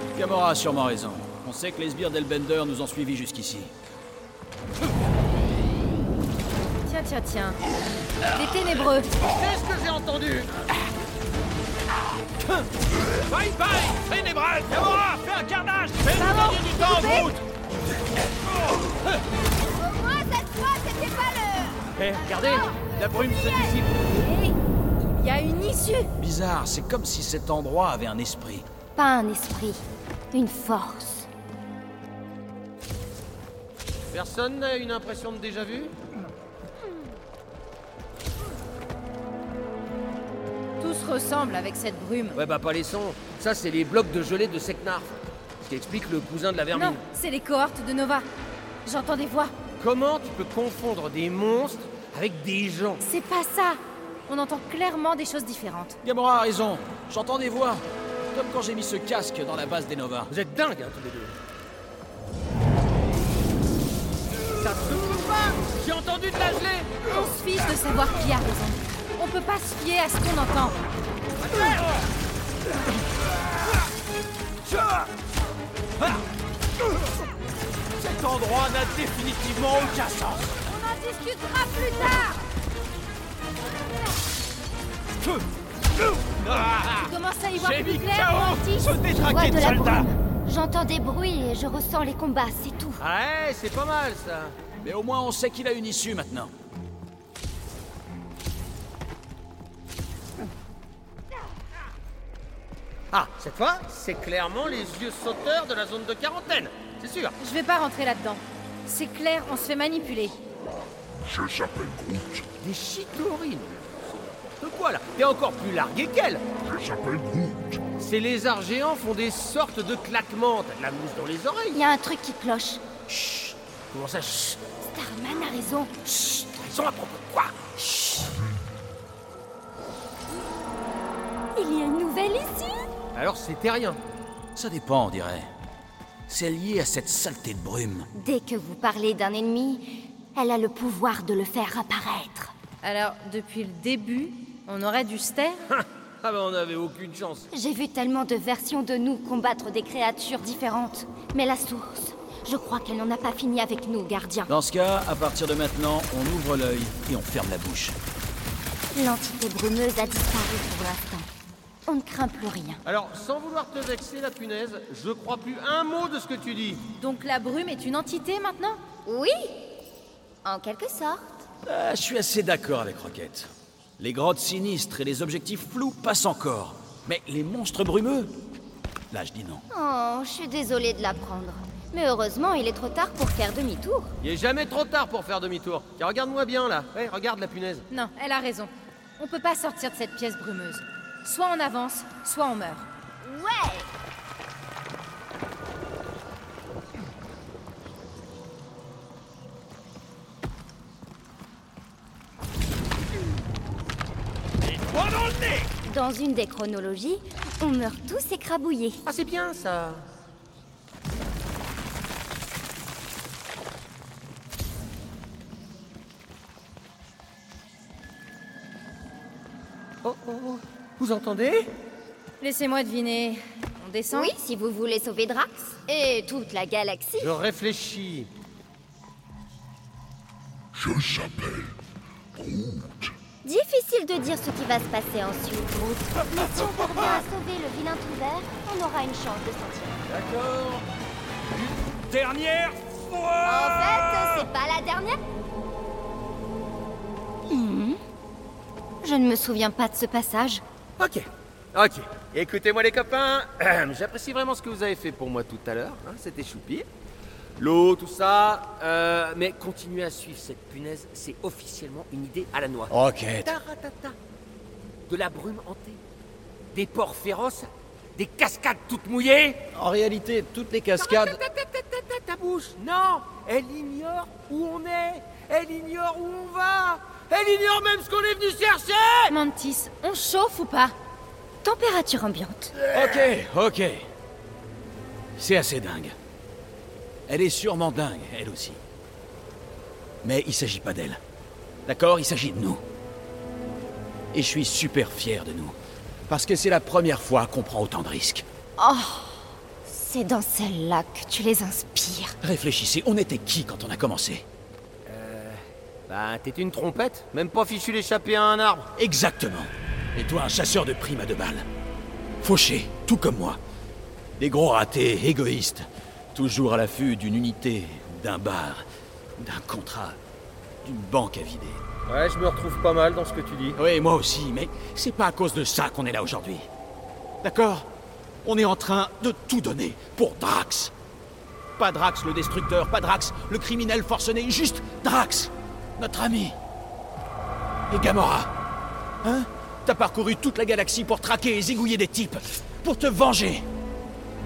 Gamora a sûrement raison. On sait que les sbires d'Elbender nous ont suivis jusqu'ici. Tiens, tiens, tiens. Des ténébreux. C'est ce que j'ai entendu Bye bye Ténébral Gamora Fais un carnage Fais Pardon, gagner du temps, coupé. Groot moi, cette fois, c'était pas le... Eh, regardez Ah. La brume se dissipe. Il y a une issue Bizarre, c'est comme si cet endroit avait un esprit. Pas un esprit, une force. Personne n'a une impression de déjà vu Tout se ressemble avec cette brume. Ouais, bah pas les sons. Ça, c'est les blocs de gelée de Seknarf. Ce qui explique le cousin de la vermine. Non, c'est les cohortes de Nova. J'entends des voix. Comment tu peux confondre des monstres avec des gens C'est pas ça On entend clairement des choses différentes. Gamora a raison. J'entends des voix. Comme quand j'ai mis ce casque dans la base des Nova. Vous êtes dingues, hein, tous les deux Ça se trouve pas J'ai entendu de la gelée On se fiche de savoir qui a raison. On peut pas se fier à ce qu'on entend. Cet endroit n'a définitivement aucun sens. On en discutera plus tard Tu commences à y voir J'ai plus mis clair, KO Monty ce Je vois détraqué de de la soldat. brume. J'entends des bruits et je ressens les combats, c'est tout. Ouais, c'est pas mal, ça Mais au moins on sait qu'il a une issue maintenant. Ah, cette fois, c'est clairement les yeux sauteurs de la zone de quarantaine, c'est sûr Je vais pas rentrer là-dedans. C'est clair, on se fait manipuler. Je s'appelle Groot. Des chitorines De quoi, là T'es encore plus largué qu'elle Je s'appelle Groot. Ces lézards géants font des sortes de claquements, t'as de la mousse dans les Il oreilles y a un truc qui cloche. Comment ça chut, Starman a raison. Ils ont à propos de quoi Il y a une nouvelle issue Alors c'était rien. Ça dépend, on dirait. C'est lié à cette saleté de brume. Dès que vous parlez d'un ennemi, elle a le pouvoir de le faire apparaître. Alors, depuis le début, on aurait dû se taire Ah bah on n'avait aucune chance. J'ai vu tellement de versions de nous combattre des créatures différentes. Mais la source, je crois qu'elle n'en a pas fini avec nous, gardiens. Dans ce cas, à partir de maintenant, on ouvre l'œil et on ferme la bouche. L'entité brumeuse a disparu pour l'instant. On ne craint plus rien. Alors, sans vouloir te vexer la punaise, je crois plus un mot de ce que tu dis. Donc la brume est une entité maintenant Oui En quelque sorte. Ah, je suis assez d'accord avec Rocket. Les grottes sinistres et les objectifs flous passent encore. Mais les monstres brumeux Là, je dis non. Oh, je suis désolée de l'apprendre. Mais heureusement, il est trop tard pour faire demi-tour. Il est jamais trop tard pour faire demi-tour. Tiens, regarde-moi bien là. Ouais, regarde la punaise. Non, elle a raison. On peut pas sortir de cette pièce brumeuse. Soit on avance, soit on meurt. Ouais Dans une des chronologies, on meurt tous écrabouillés. Ah, c'est bien ça. Oh, oh, oh. Vous entendez Laissez-moi deviner. On descend Oui, si vous voulez sauver Drax et toute la galaxie. Je réfléchis. Je s'appelle Groot. Difficile de dire ce qui va se passer ensuite, Groot. Mais si on parvient à sauver le vilain trou vert, on aura une chance de s'en tirer. D'accord. Dernière fois En fait, c'est pas la dernière. Hmm. Je ne me souviens pas de ce passage. Ok. Ok. Écoutez-moi les copains. Ahem, J'apprécie vraiment ce que vous avez fait pour moi tout à l'heure. hein, C'était choupi. L'eau, tout ça. euh, mais continuez à suivre cette punaise. C'est officiellement une idée à la noix. Rocket. Taratata. De la brume hantée. Des porcs féroces. Des cascades toutes mouillées. En réalité, toutes les cascades... Taratata, Ta bouche. Non. Elle ignore où on est. Elle ignore où on va. Elle ignore même ce qu'on est venu chercher. Mantis, on chauffe ou pas Température ambiante. Ok, ok. C'est assez dingue. Elle est sûrement dingue, elle aussi. Mais il s'agit pas d'elle. D'accord Il s'agit de nous. Et je suis super fier de nous. Parce que c'est la première fois qu'on prend autant de risques. C'est dans celle-là que tu les inspires. Réfléchissez, on était qui quand on a commencé Bah, t'es une trompette. Même pas fichu d'échapper à un arbre. Exactement. Et toi, un chasseur de primes à deux balles. Fauché, tout comme moi. Des gros ratés, égoïstes. Toujours à l'affût d'une unité, d'un bar, d'un contrat, d'une banque à vider. Ouais, Eh, je me retrouve pas mal dans ce que tu dis. Oui, moi aussi, mais c'est pas à cause de ça qu'on est là aujourd'hui. D'accord On est en train de tout donner pour Drax. Pas Drax le destructeur, pas Drax le criminel forcené, juste Drax, notre ami. Et Gamora. Hein T'as parcouru toute la galaxie pour traquer et zigouiller des types, pour te venger.